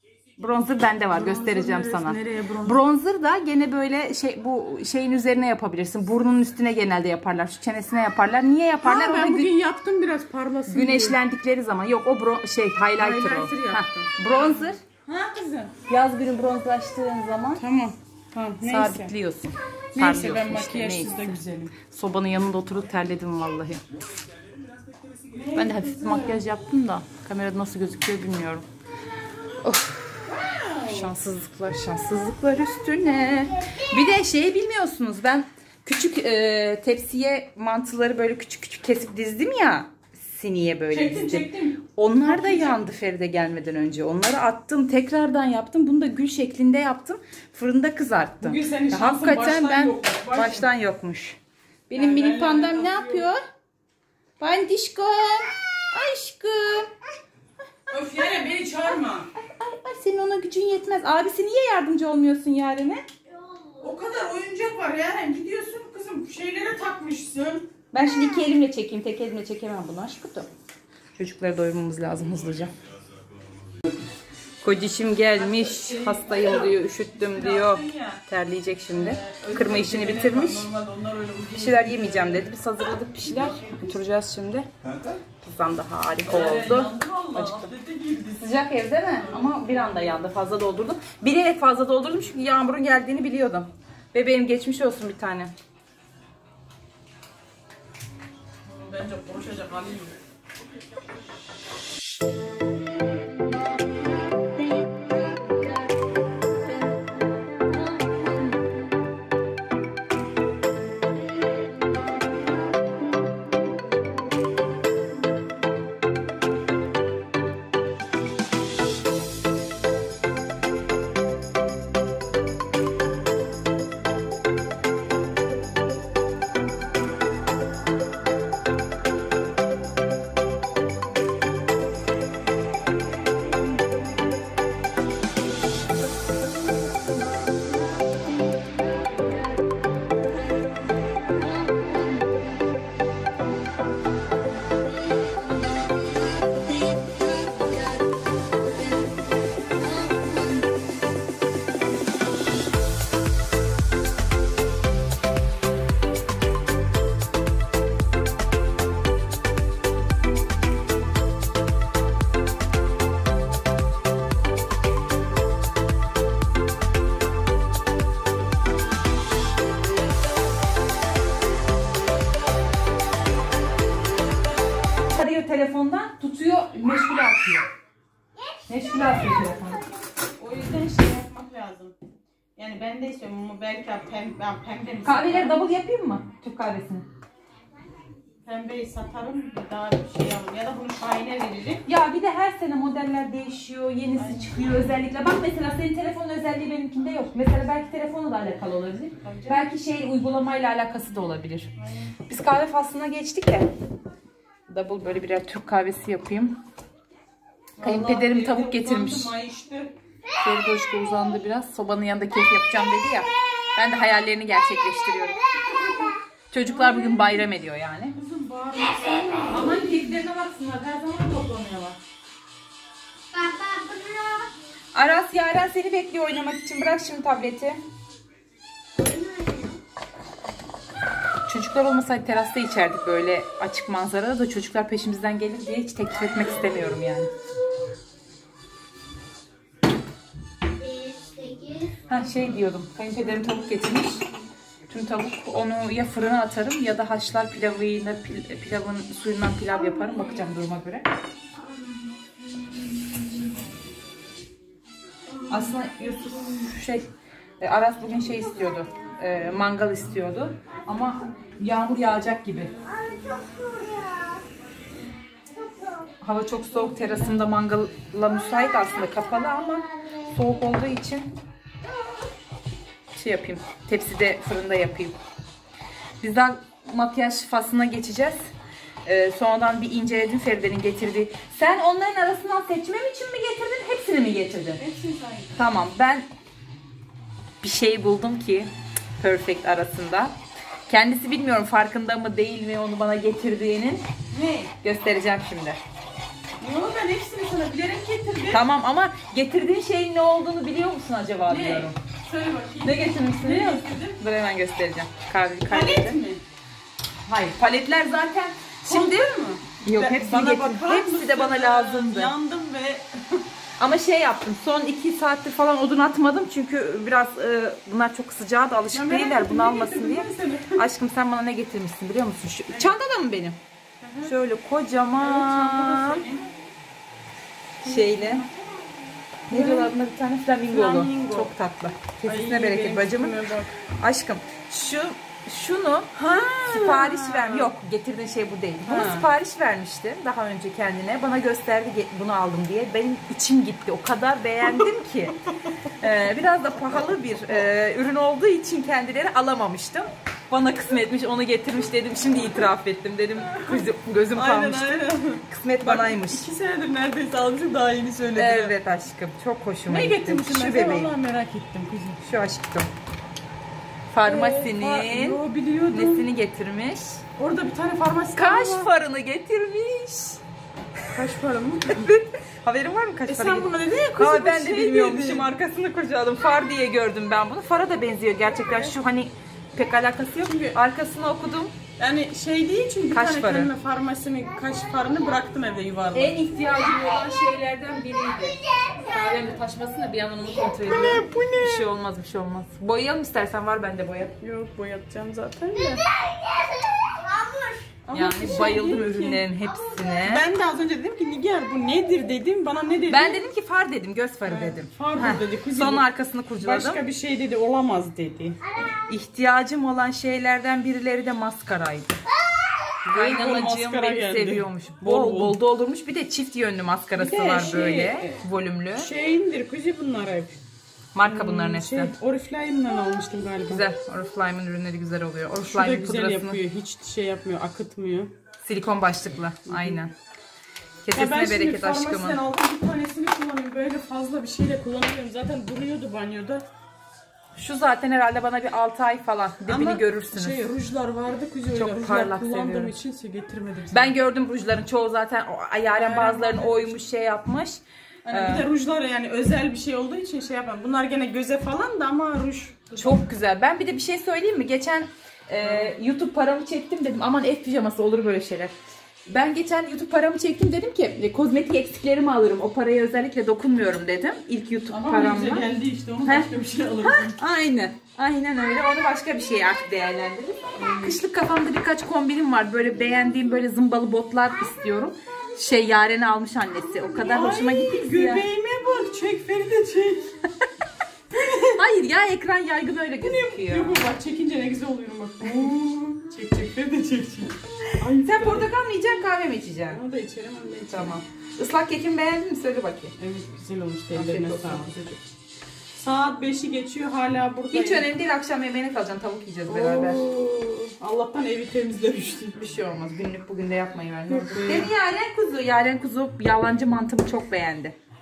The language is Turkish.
Bronzer bende var. Göstereceğim neresi- sana. nereye bronzer? Bronzer da gene böyle şey bu şeyin üzerine yapabilirsin. Burnunun üstüne genelde yaparlar. Şu çenesine yaparlar. Niye yaparlar? Ha, ben gü- bugün yaptım biraz parlasın diye. güneşlendikleri zaman. Yok o bro- şey highlighter, Highlighter o. Hah, Bronzer. Ha kızım. Yaz günü bronzlaştığın zaman Tamam. Tamam neyse. sabitliyorsun. Neyse ben işte, makyajsız neyse. da güzelim. Sobanın yanında oturup terledim vallahi. Ben de hafif makyaj yaptım da kamerada nasıl gözüküyor bilmiyorum. Of. Şanssızlıklar, şanssızlıklar üstüne. Bir de şeyi bilmiyorsunuz. Ben küçük e, tepsiye mantıları böyle küçük küçük kesip dizdim ya. Siniye böyle Çektim dizdim. çektim. Onlar da yandı Feride gelmeden önce. Onları attım, tekrardan yaptım. Bunu da gül şeklinde yaptım. Fırında kızarttım. Bugün senin şansın Hakikaten baştan ben yokmuş, baştan. baştan yokmuş. Benim Yani minik ben pandam ne yapıyor? Bandişkom. Aşkım. Öf Yaren beni çağırma. Ay, ay senin ona gücün yetmez. Abisi niye yardımcı olmuyorsun Yaren'e? O kadar oyuncak var Yaren. Gidiyorsun kızım şeylere takmışsın. Ben şimdi iki elimle çekeyim. Tek elimle çekemem bunu aşkım. Çocukları doyurmamız lazım hızlıca. Kocişim gelmiş. Hastayım diyor. Üşüttüm diyor. Terleyecek şimdi. Kırma işini bitirmiş. Bir şeyler yemeyeceğim dedi. Biz hazırladık bir şeyler. Götüreceğiz şimdi. Pizzam da harika oldu. Acıktım. Sıcak evde mi? Ama bir anda yandı. Fazla doldurdum. Bilerek fazla doldurdum çünkü yağmurun geldiğini biliyordum. Bebeğim geçmiş olsun bir tane. Bence konuşacak halim yok. Arıyor kahvesini. Pembeyi satarım daha bir şey alırım. Ya da bunu Şahin'e veririm. Ya bir de her sene modeller değişiyor, yenisi çıkıyor özellikle. Bak mesela senin telefonun özelliği benimkinde yok. Mesela belki telefonla da alakalı olabilir. Canım. Belki şey uygulamayla alakası da olabilir. Biz kahve faslına geçtik de. Double böyle birer Türk kahvesi yapayım. Kayınpederim tavuk getirmiş. Feride Hoşko uzandı biraz. Sobanın yanında keyif yapacağım dedi ya. Ben de hayallerini gerçekleştiriyorum. Çocuklar bugün bayram ediyor yani. Kızım bağırmasana. Aman keyiflerine baksınlar. Her zaman toplanıyorlar. Baba bunu Aras Yaren seni bekliyor oynamak için. Bırak şimdi tableti. Çocuklar olmasaydı terasta içerdik böyle açık manzarada da çocuklar peşimizden gelir diye hiç teklif etmek istemiyorum yani. Ha şey diyordum. Kayınpederim tavuk getirmiş. Tüm tavuk onu ya fırına atarım ya da haşlar pilavıyla pil- pilavın suyundan pilav yaparım. Bakacağım duruma göre. Aslında Yusuf şey e, Aras bugün şey istiyordu. e, mangal istiyordu. Ama yağmur yağacak gibi. Hava çok soğuk. Terasımda mangala müsait aslında kapalı ama soğuk olduğu için şey yapayım. Tepside fırında yapayım. Biz daha makyaj faslına geçeceğiz. Ee, sonradan bir inceledim Feride'nin getirdiği. Sen onların arasından seçmem için mi getirdin? Hepsini mi getirdin? Hepsini. Tamam ben bir şey buldum ki perfect arasında. Kendisi bilmiyorum farkında mı değil mi onu bana getirdiğinin. Ne? Göstereceğim şimdi. Yo ben hepsini sana bilerek getirdim. Tamam ama getirdiğin şeyin ne olduğunu biliyor musun acaba Ne? diyorum. Söyle bakayım. Ne getirmişsin biliyor musun? Dur hemen göstereceğim. Kahve, Palet kahve. mi? Hayır paletler zaten şimdi mü? yok Ben- hepsini bana getir. bakar Hepsi de mısın? bana lazımdı. Yandım ve Ama şey yaptım. Son iki saattir falan odun atmadım çünkü biraz e, bunlar çok sıcağa da alışık Ya değiller. Bunu almasın diye. Aşkım sen bana ne getirmişsin biliyor musun? Şu, çantada mı benim? Şöyle kocaman şeyle. Ne diyorlar buna bir tane flamingolu. Flamingo. Çok tatlı. Kesesine Ay, bereket bacımın. Aşkım şu şunu sipariş ver yok getirdiğin şey bu değil. Bunu Ha. sipariş vermişti daha önce kendine. Bana gösterdi "Ge- bunu aldım diye. Benim içim gitti. O kadar beğendim ki. Ee, biraz da pahalı bir e, ürün olduğu için kendileri alamamıştım. Bana kısmetmiş, onu getirmiş dedim. Şimdi itiraf ettim dedim. Gözüm, gözüm Aynen kalmıştı. aynen. Kısmet banaymış. İki senedir neredeyse almışım daha yeni söyledim. Evet aşkım. Çok hoşuma Ne gitti. getirmişsin Şu. Vallahi merak ettim kızım. Şu aşkım. Farmasinin Yo biliyordum. nesini getirmiş? Orada bir tane farmasi Kaş var. farını getirmiş. Kaş para mı? Haberin var mı kaş e farı? sen buna dedin ya Ama kızım. ben de şey bilmiyormuşum dedin. arkasını kocaladım. Far diye gördüm ben bunu. Fara da benziyor gerçekten. Şu hani pek alakası yok. Çünkü- Arkasını okudum. Yani şey değil çünkü bir Kaş tane farı. kendime farmasinin kaş farını bıraktım evde yuvarlak. En ihtiyacım olan şeylerden biriydi. Kahvemi taşmasın da bir yandan onu kontrol ediyorum. Bu ne? Bu ne? Bir şey olmaz bir şey olmaz. Boyayalım istersen var bende boya. Yok boyatacağım zaten de. Ama Yani şey bayıldım değil ki. ürünlerin hepsine. Ben de az önce dedim ki Nigar bu nedir dedim. Bana ne dedi? Ben dedim ki far dedim, göz farı dedim. Heh, dedi, kuzum. Sonra arkasını kurcaladım. Başka bir şey dedi olamaz dedi. İhtiyacım olan şeylerden birileri de maskaraydı. Kaynanacığım maskara beni geldi. seviyormuş. Bol Bol bol. bol doldurmuş. Bir de çift yönlü maskarası Bir de var şey, böyle. e, Volümlü. Şeyindir kuzi bunlar hep. Marka bunların hepsi. Şey, Oriflame'den almıştım galiba. Güzel. Oriflame'ın ürünleri güzel oluyor. Şu da Oriflame güzel pudrasını yapıyor. Hiç şey yapmıyor, akıtmıyor. silikon başlıklı. Aynen. Ya Kesesine ben şimdi bereket aşkımın. aldım bir tanesini kullanıyorum. Böyle fazla bir şeyle kullanıyorum. Zaten duruyordu banyoda. Şu zaten herhalde bana bir 6 ay falan dibini görürsünüz. şey rujlar vardı öyle. Çok Rujlar parlak kullandığım seviyorum. için getirmedim. sana. Ben gördüm rujların çoğu zaten o yaren bazılarını oymuş şey yapmış. Hani bir de rujlar yani özel bir şey olduğu için şey yapmam. Bunlar gene göze falan da ama ruj. Çok güzel. Ben bir de bir şey söyleyeyim mi? Geçen e, YouTube paramı çektim dedim. Aman ev pijaması olur böyle şeyler. Ben geçen YouTube paramı çektim dedim ki e, kozmetik eksiklerimi alırım. O paraya özellikle dokunmuyorum dedim. İlk YouTube Ama paramla. geldi işte onu başka bir şey alırım. Aynen. Aynen öyle. Onu başka bir şey artık değerlendiririz. Kışlık kafamda birkaç kombinim var. Böyle beğendiğim böyle zımbalı botlar istiyorum. Şey Yaren'i almış annesi. O kadar hoşuma gitti ki ya. Göbeğime bak çek Feride çek. Hayır ya ekran yaygın öyle gözüküyor. Yok bak çekince ne güzel oluyorum bak. Oo, çek çek Feride çek çek. Ay, Sen portakal mı içeceksin kahve mi içeceksin? Onu da içerim onu da içerim. Tamam. Islak kekimi beğendin mi? Söyle bakayım. Evet güzel olmuş ellerine sağlık. Saat 5'i geçiyor hala buradayım. Hiç önemli değil. Akşam yemeğine kalacaksın. Tavuk yiyeceğiz beraber. Oo, Allah'tan evi temizlemişti. Bir şey olmaz. Günlük bugün de yapmayı ver. ne Yok olur. be. Benim Yaren kuzu. Yaren kuzu yalancı mantımı çok beğendi.